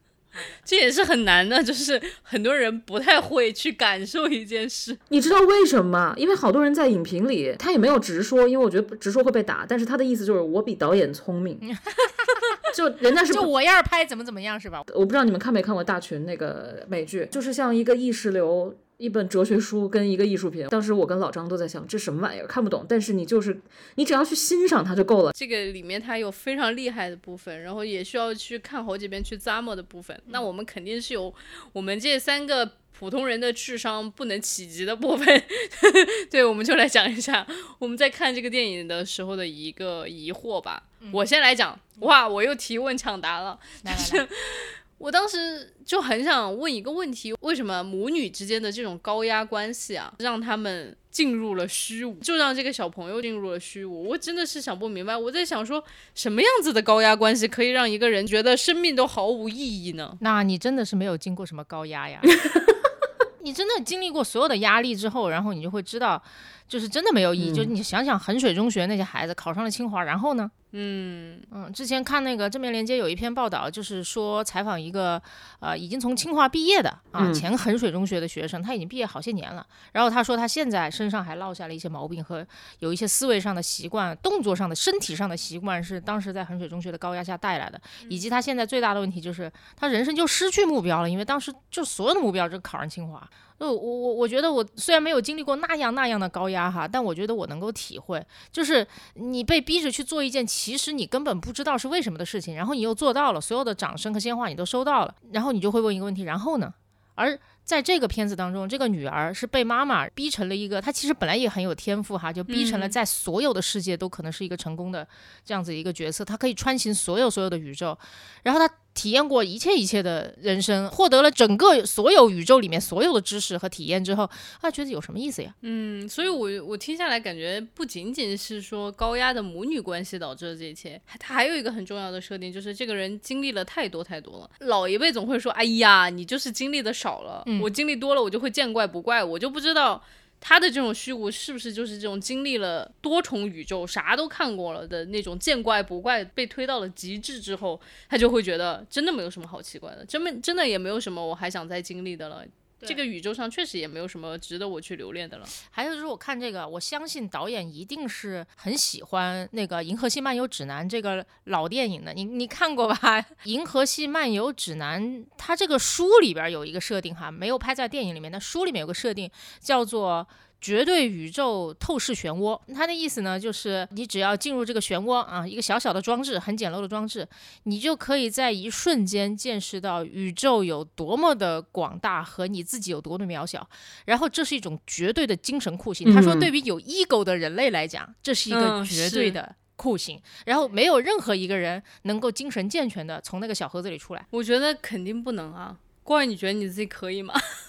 这也是很难的，就是很多人不太会去感受一件事。你知道为什么吗？因为好多人在影评里，他也没有直说，因为我觉得直说会被打，但是他的意思就是我比导演聪明，就人家是就我要是拍怎么怎么样是吧？我不知道你们看没看过《大群》那个美剧，就是像一个意识流。一本哲学书跟一个艺术品，当时我跟老张都在想，这什么玩意儿看不懂，但是你就是你只要去欣赏它就够了。这个里面它有非常厉害的部分，然后也需要去看好几遍去咂摸的部分。那我们肯定是有我们这三个普通人的智商不能企及的部分。对，我们就来讲一下我们在看这个电影的时候的一个疑惑吧。我先来讲，哇，我又提问抢答了，就是。我当时就很想问一个问题：为什么母女之间的这种高压关系啊，让他们进入了虚无，就让这个小朋友进入了虚无？我真的是想不明白。我在想说，什么样子的高压关系可以让一个人觉得生命都毫无意义呢？那你真的是没有经过什么高压呀？你真的经历过所有的压力之后，然后你就会知道，就是真的没有意义。就你想想，衡水中学那些孩子考上了清华，然后呢？嗯嗯，之前看那个正面连接有一篇报道，就是说采访一个呃已经从清华毕业的啊前衡水中学的学生，他已经毕业好些年了。然后他说他现在身上还落下了一些毛病和有一些思维上的习惯、动作上的、身体上的习惯是当时在衡水中学的高压下带来的，以及他现在最大的问题就是他人生就失去目标了，因为当时就所有的目标就考上清华。就我我我觉得我虽然没有经历过那样那样的高压哈，但我觉得我能够体会，就是你被逼着去做一件。其实你根本不知道是为什么的事情，然后你又做到了，所有的掌声和鲜花你都收到了，然后你就会问一个问题，然后呢？而在这个片子当中，这个女儿是被妈妈逼成了一个，她其实本来也很有天赋哈，就逼成了在所有的世界都可能是一个成功的这样子一个角色，她可以穿行所有所有的宇宙，然后她。体验过一切一切的人生，获得了整个所有宇宙里面所有的知识和体验之后，他觉得有什么意思呀？嗯，所以我我听下来感觉不仅仅是说高压的母女关系导致了这一切，他还有一个很重要的设定，就是这个人经历了太多太多了。老一辈总会说：“哎呀，你就是经历的少了，我经历多了，我就会见怪不怪，我就不知道。”他的这种虚无是不是就是这种经历了多重宇宙、啥都看过了的那种见怪不怪，被推到了极致之后，他就会觉得真的没有什么好奇怪的，真没真的也没有什么我还想再经历的了。这个宇宙上确实也没有什么值得我去留恋的了。还有就是我看这个，我相信导演一定是很喜欢那个《银河系漫游指南》这个老电影的。你你看过吧？《银河系漫游指南》它这个书里边有一个设定哈，没有拍在电影里面。那书里面有个设定叫做。绝对宇宙透视漩涡，它的意思呢，就是你只要进入这个漩涡啊，一个小小的装置，很简陋的装置，你就可以在一瞬间见识到宇宙有多么的广大和你自己有多么渺小。然后这是一种绝对的精神酷刑。他说，对于有 ego 的人类来讲，这是一个绝对的酷刑。然后没有任何一个人能够精神健全的从那个小盒子里出来。我觉得肯定不能啊。怪你觉得你自己可以吗？